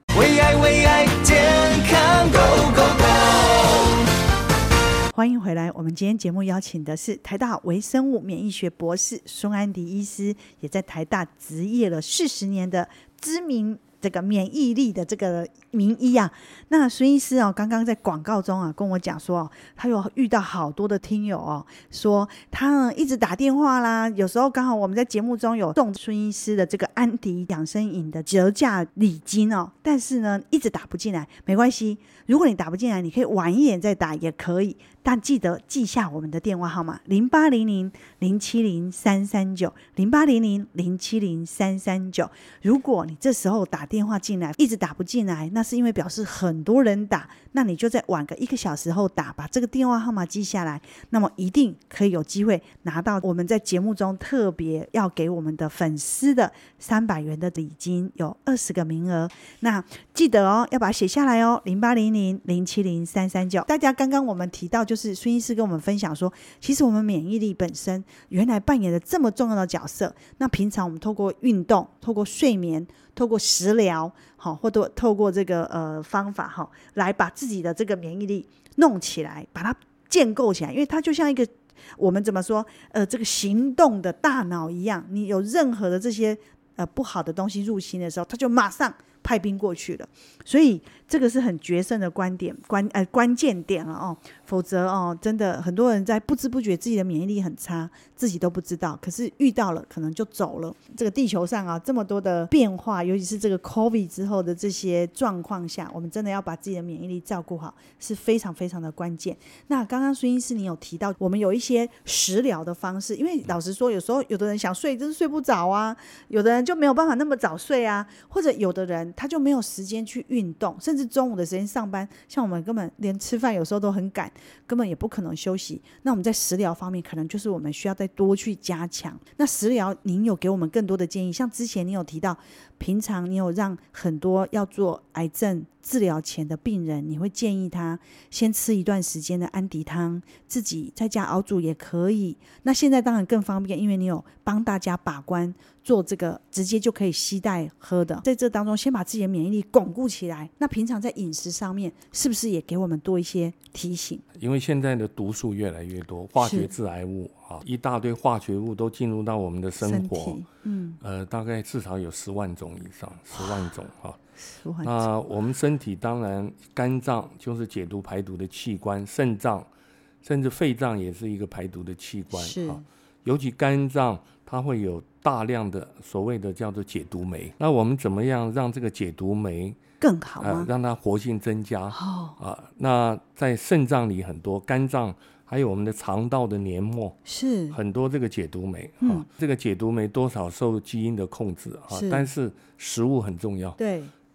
为爱为爱健康 Go Go Go，欢迎回来。我们今天节目邀请的是台大微生物免疫学博士孙安迪医师，也在台大执业了四十年的知名这个免疫力的这个名医啊。那孙医师哦，刚刚在广告中啊跟我讲说哦，他有遇到好多的听友哦，说他呢一直打电话啦，有时候刚好我们在节目中有送孙医师的这个安迪养生饮的折价礼金哦，但是呢一直打不进来，没关系，如果你打不进来，你可以晚一点再打也可以，但记得记下我们的电话号码零八零零零七零三三九零八零零零七零三三九。如果你这时候打电话进来一直打不进来，那是因为表示很多人打，那你就再晚个一个小时后打，把这个电话号码记下来，那么一定可以有机会拿到我们在节目中特别要给我们的粉丝的三百元的礼金，有二十个名额。那记得哦，要把它写下来哦，零八零零零七零三三九。大家刚刚我们提到，就是孙医师跟我们分享说，其实我们免疫力本身原来扮演了这么重要的角色。那平常我们透过运动、透过睡眠、透过食疗，好，或者透过这个呃方法哈，来把自己的这个免疫力弄起来，把它建构起来，因为它就像一个。我们怎么说？呃，这个行动的大脑一样，你有任何的这些呃不好的东西入侵的时候，它就马上派兵过去了。所以这个是很决胜的观点关呃关键点了哦，否则哦，真的很多人在不知不觉自己的免疫力很差，自己都不知道，可是遇到了可能就走了。这个地球上啊这么多的变化，尤其是这个 COVID 之后的这些状况下，我们真的要把自己的免疫力照顾好是非常非常的关键。那刚刚孙医师你有提到，我们有一些食疗的方式，因为老实说，有时候有的人想睡就是睡不着啊，有的人就没有办法那么早睡啊，或者有的人他就没有时间去运动，甚至中午的时间上班，像我们根本连吃饭有时候都很赶，根本也不可能休息。那我们在食疗方面，可能就是我们需要再多去加强。那食疗，您有给我们更多的建议？像之前你有提到，平常你有让很多要做癌症治疗前的病人，你会建议他先吃一段时间的安迪汤，自己在家熬煮也可以。那现在当然更方便，因为你有帮大家把关，做这个直接就可以携带喝的。在这当中，先把自己的免疫力巩固起来。那平常在饮食上面，是不是也给我们多一些提醒？因为现在的毒素越来越多，化是学致癌物啊，一大堆化学物都进入到我们的生活，体，嗯，呃，大概至少有十万种以上，十万种啊哈、舒缓剂，那我们身体当然，肝脏就是解毒排毒的器官，肾脏甚至肺脏也是一个排毒的器官是啊。尤其肝脏，它会有大量的所谓的叫做解毒酶。那我们怎么样让这个解毒酶更好呃吗？让它活性增加啊、哦，那在肾脏里很多，肝脏还有我们的肠道的黏膜，是很多这个解毒酶啊、嗯这个解毒酶多少受基因的控制啊是，但是食物很重要。对，